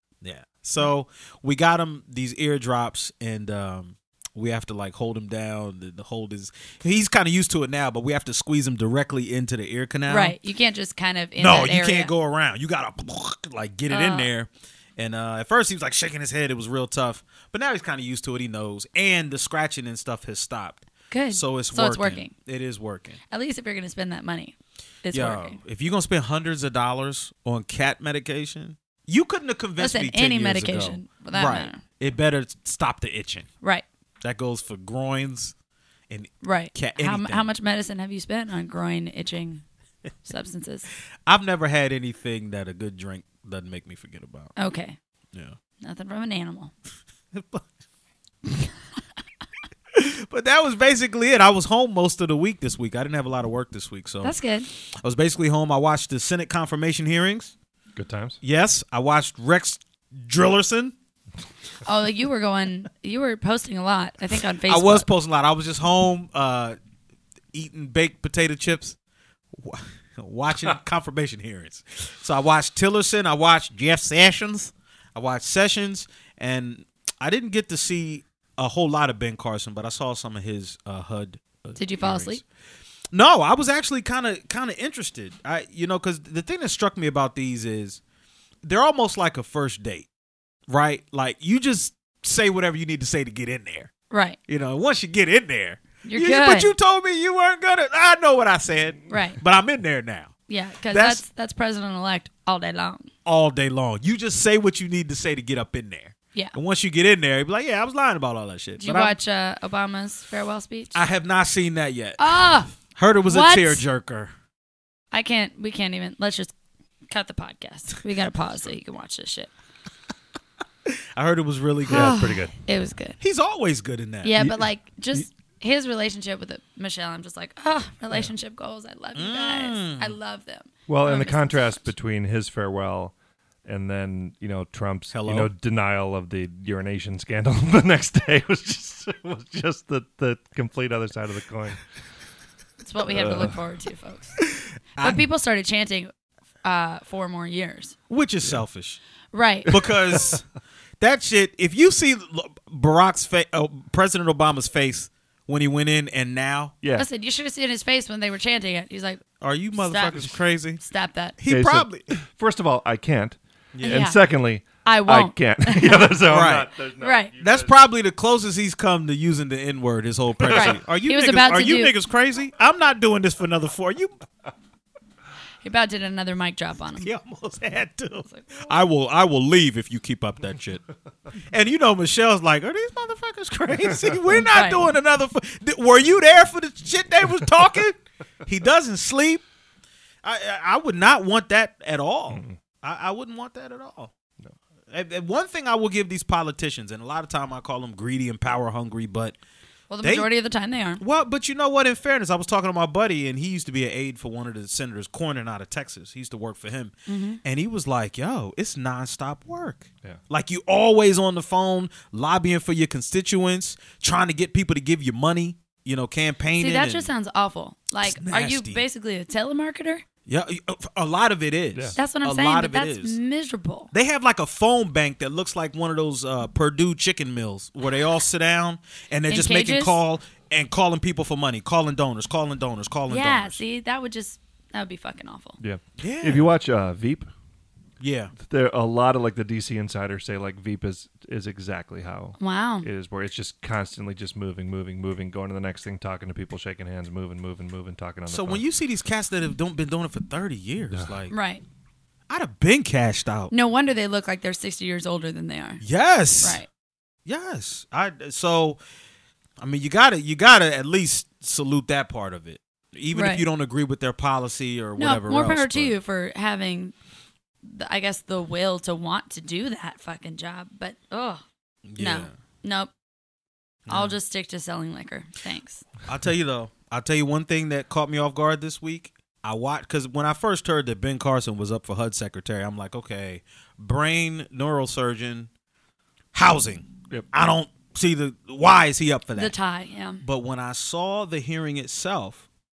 Yeah. So we got him these eardrops, and um, we have to like hold him down and hold his. He's kind of used to it now, but we have to squeeze him directly into the ear canal. Right. You can't just kind of. In no, that you area. can't go around. You gotta like get it in there. And uh, at first he was like shaking his head. It was real tough, but now he's kind of used to it. He knows, and the scratching and stuff has stopped. Good. So it's so working. it's working. It is working. At least if you're going to spend that money, it's Yeah. working. If you're gonna spend hundreds of dollars on cat medication, you couldn't have convinced Listen, me 10 any years medication, ago. for that right. matter. It better stop the itching. Right. That goes for groins and Right. Cat- how, anything. how much medicine have you spent on groin itching substances? I've never had anything that a good drink doesn't make me forget about. Okay. Yeah. Nothing from an animal. But that was basically it. I was home most of the week this week. I didn't have a lot of work this week, so That's good. I was basically home. I watched the Senate confirmation hearings. Good times. Yes, I watched Rex Drillerson. Oh, like you were going, you were posting a lot, I think, on Facebook. I was posting a lot. I was just home uh, eating baked potato chips, wa- watching confirmation hearings. So I watched Tillerson. I watched Jeff Sessions. I watched Sessions, and I didn't get to see a whole lot of Ben Carson, but I saw some of his uh, HUD. uh, Did you fall hearings. asleep? No, I was actually kind of kind of interested. I you know because the thing that struck me about these is they're almost like a first date, right? Like you just say whatever you need to say to get in there. Right. You know, once you get in there, You're you- good. But you told me you weren't gonna. I know what I said. Right. But I'm in there now Yeah, because That's- that's, that's president elect all day long. all day long. You just say what you need to say to get up in there. Yeah. And once you get in there, you be like, yeah, I was lying about all that shit. Did you But I'm- watch uh, Obama's farewell speech? I have not seen that yet. Ah, Heard it was What? a tearjerker. I can't. We can't even. Let's just cut the podcast. We gotta pause so you can watch this shit. I heard it was really good. Yeah, it's pretty good. It was good. He's always good in that. Yeah, but like just his relationship with Michelle, I'm just like, oh, relationship goals. I love you guys. Mm. I love them. Well, I and the miss them so contrast much. between his farewell and then you know Trump's Hello? you know denial of the urination scandal the next day was just was just the the complete other side of the coin. It's what we have to look forward to, folks. But people started chanting uh, four more years. Which is selfish. Right. because that shit. If you see L- Barack's face, uh, President Obama's face when he went in, and now, Yeah, Listen, you should have seen his face when they were chanting it. He's like, are you motherfuckers Stop. crazy? stop that. He Okay, so- probably first of all, I can't, Yeah. and secondly, I won't. can't. yeah, that's how Right. I'm not, there's no, Right. that's probably the closest he's come to using the N word his whole presidency. Right. Are you He was niggas, about are to you do- niggas crazy? I'm not doing this for another four. You, He about did another mic drop on him. he almost had to. I will. I will leave if you keep up that shit. and you know, Michelle's like, are these motherfuckers crazy? We're not Right. doing another. Fo- Th- Were you there for the shit they was talking? he doesn't sleep. I I- I would not want that at all. I, I wouldn't want that at all. And- and One thing I will give these politicians, and a lot of time I call them greedy and power hungry, but Well, the They- majority of the time they aren't. well, but you know what? In fairness, I was talking to my buddy, and he used to be an aide for one of the senators, Cornyn out of Texas. He used to work for him, Mm-hmm. and he was like, "Yo, it's nonstop work. Yeah. Like you always on the phone, lobbying for your constituents, trying to get people to give you money. You know, campaigning. See, that and- just sounds awful. Like, It's are you nasty. basically a telemarketer? yeah, uh, a lot of it is. Yeah. That's what I'm a saying. lot but of it that's is. miserable. They have like a phone bank that looks like one of those uh, Purdue chicken mills where they all sit down and they're In just making cages? call and calling people for money, calling donors, calling donors, calling Yeah. donors. See, that would just that would be fucking awful. Yeah. Yeah. If you watch uh, Veep, Yeah. there a lot of like the DC insiders say like Veep is is exactly how Wow. it is, where it's just constantly just moving, moving, moving, going to the next thing, talking to people, shaking hands, moving, moving, moving, talking on the So phone. when you see these cats that have don't been doing it for thirty years, like Right. I'd have been cashed out. No wonder they look like they're 60 years older than they are. Yes, Right. Yes, I. So, I mean, you gotta you gotta at least salute that part of it, even Right. if you don't agree with their policy or No, whatever. more else, power but- to you for having, the, I guess, the will to want to do that fucking job. But oh Yeah. no, nope. I'll just stick to selling liquor. Thanks. I'll tell you though. I'll tell you one thing that caught me off guard this week. I watched because when I first heard that Ben Carson was up for HUD secretary, I'm like, okay, brain neurosurgeon, housing. Yep. I don't see the why is he up for that. The tie, yeah. But when I saw the hearing itself,